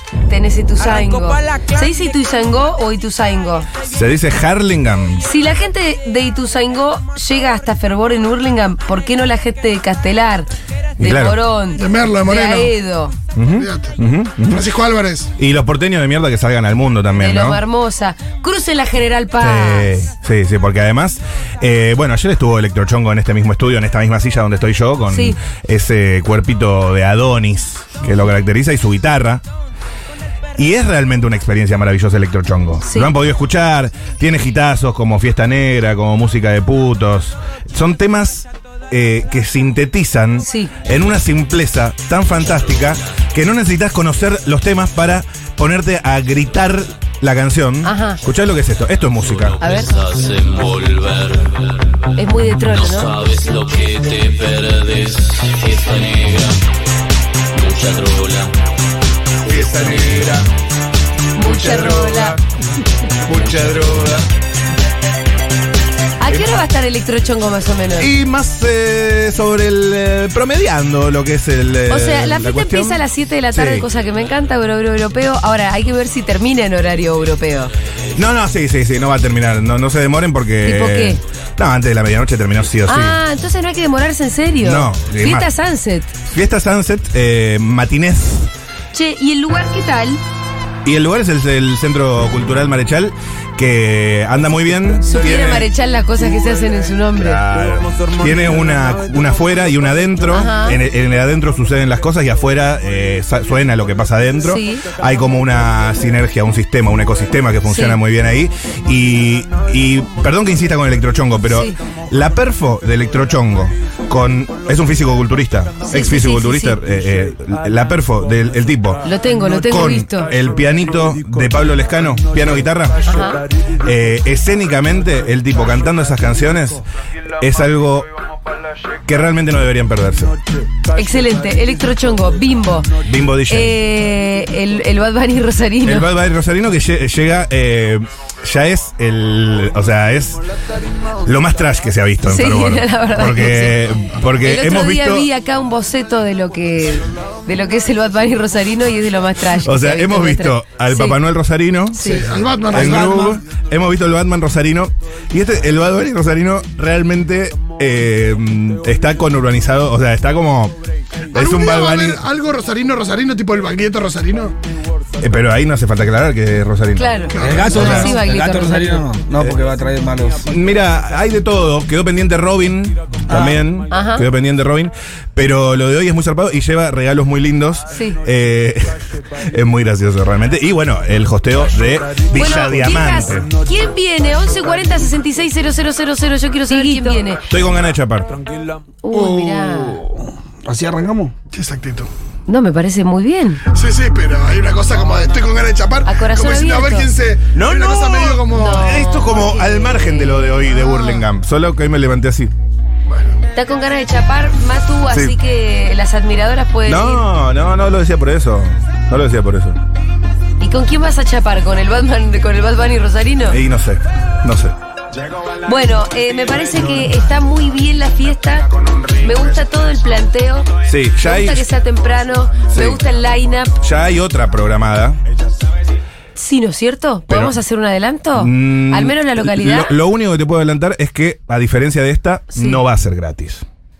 Tenés Ituzaingo. ¿Se dice Ituzaingó o Ituzaingo? Se dice Harlingham. Si la gente de Ituzaingó llega hasta Fervor en Hurlingham, ¿por qué no la gente de Castelar, Y de claro. Morón, De Merlo, de Moreno. Aedo, Fíjate. Francisco Álvarez. Y los porteños de mierda que salgan al mundo de también, ¿no? Loma Hermosa? Crucen la General Paz. Sí, sí, sí, porque además, eh, bueno, ayer estuvo Electrochongo en este mismo estudio, en esta misma silla donde estoy yo, con Sí. ese cuerpito de Adonis que lo caracteriza y su guitarra. Y es realmente una experiencia maravillosa Electrochongo. Sí. Lo han podido escuchar, tiene gitazos como Fiesta Negra, como Música de Putos. Son temas eh, que sintetizan Sí. en una simpleza tan fantástica que no necesitas conocer los temas para ponerte a gritar la canción. Ajá. Escuchá lo que es esto. Esto es música. A ver, Estás en volver, es muy de trono, ¿no? sabes lo que te perdes. Fiesta negra, mucha trola. Fiesta negra, Mucha rola. mucha droga. ¿A qué hora va a estar Electrochongo más o menos? Y más eh, sobre el eh, promediando lo que es el. eh, o sea, la fiesta cuestión. empieza a las 7 de la tarde, Sí. cosa que me encanta, horario europeo. Ahora, hay que ver si termina en horario europeo. No, no, sí, sí, sí, no va a terminar. No, no se demoren porque. ¿Tipo qué? No, antes de la medianoche terminó sí o sí. Ah, entonces no hay que demorarse en serio. No, y Fiesta más. Sunset. Fiesta Sunset, eh, matinés. Che, ¿y el lugar qué tal? Y el lugar es el, el Centro Cultural Marechal, que anda muy bien. Supiera Marechal las cosas que se hacen en su nombre. Claro. Tiene una, una afuera y una adentro. Ajá. En el, en el adentro suceden las cosas y afuera eh, sa- suena lo que pasa adentro. Sí. Hay como una sinergia, un sistema, un ecosistema que funciona Sí. muy bien ahí. Y, y perdón que insista con Electrochongo, pero Sí. la perfo de Electrochongo con. Es un físico culturista, Sí, ex sí, físico culturista. eh, sí, sí, la perfo del el tipo. Lo tengo, lo tengo con visto. el pianito de Pablo Lescano, piano guitarra. Ajá. Eh, escénicamente, el tipo cantando esas canciones es algo que realmente no deberían perderse. Excelente. Electrochongo, Bimbo. Bimbo DJ. Eh, el, el Bad Bunny Rosarino. el Bad Bunny Rosarino que lle- llega, eh, ya es el. O sea, es lo más trash que se ha visto en Sí, Perú. la verdad Porque, que sí. porque el otro hemos día visto. vi acá un boceto de lo que de lo que es el Bad Bunny Rosarino y es de lo más trash. O que sea, se ha hemos en visto nuestra- al Sí, Papá Noel Rosarino. Sí. Al Batman. En Batman. Groove. hemos visto el Batman Rosarino. Y este, el Batman Rosarino realmente eh, está conurbanizado, o sea, está como. Es ¿Algún un día va a Bad Bunny. haber algo rosarino, rosarino, tipo el banquieto rosarino? eh, pero ahí no hace falta aclarar que es Rosarino. Claro. El gato, Ah, no, sí, el Baguito gato Rosarino. rosarino no, no, porque va a traer malos. Mira, hay de todo. Quedó pendiente Robin también. Ajá. Quedó pendiente Robin. Pero lo de hoy es muy zarpado y lleva regalos muy lindos. Sí. Eh, es muy gracioso realmente. Y bueno, el hosteo de Villa Bueno, Diamante. chicas, ¿Quién viene? 1140 000 Yo quiero saber quién viene. Estoy con ganas de chapar. Oh. Uy, mirá. ¿Así arrancamos? Sí, exactito. No, me parece muy bien. Sí, sí, pero hay una cosa como de estoy con ganas de chapar. A corazón como diciendo, a ver quién abierto. se. hay una cosa medio como. No. Esto como al margen de lo de hoy de Burlingame. Solo que hoy me levanté así. Está con ganas de chapar, Matu, así Sí. que las admiradoras pueden ir. No, no, no lo decía por eso. No lo decía por eso. ¿Y con quién vas a chapar? ¿Con el Batman, con el Bad Bunny Rosarino? Y no sé, no sé. Bueno, eh, me parece que está muy bien la fiesta. Me gusta todo el planteo. Sí, ya me hay, gusta que sea temprano. Sí. Me gusta el line-up. ya hay otra programada. Sí, ¿no es cierto? Pero- ¿Podemos hacer un adelanto? Mm, Al menos la localidad. Lo, lo único que te puedo adelantar es que, a diferencia de esta, Sí. no va a ser gratis.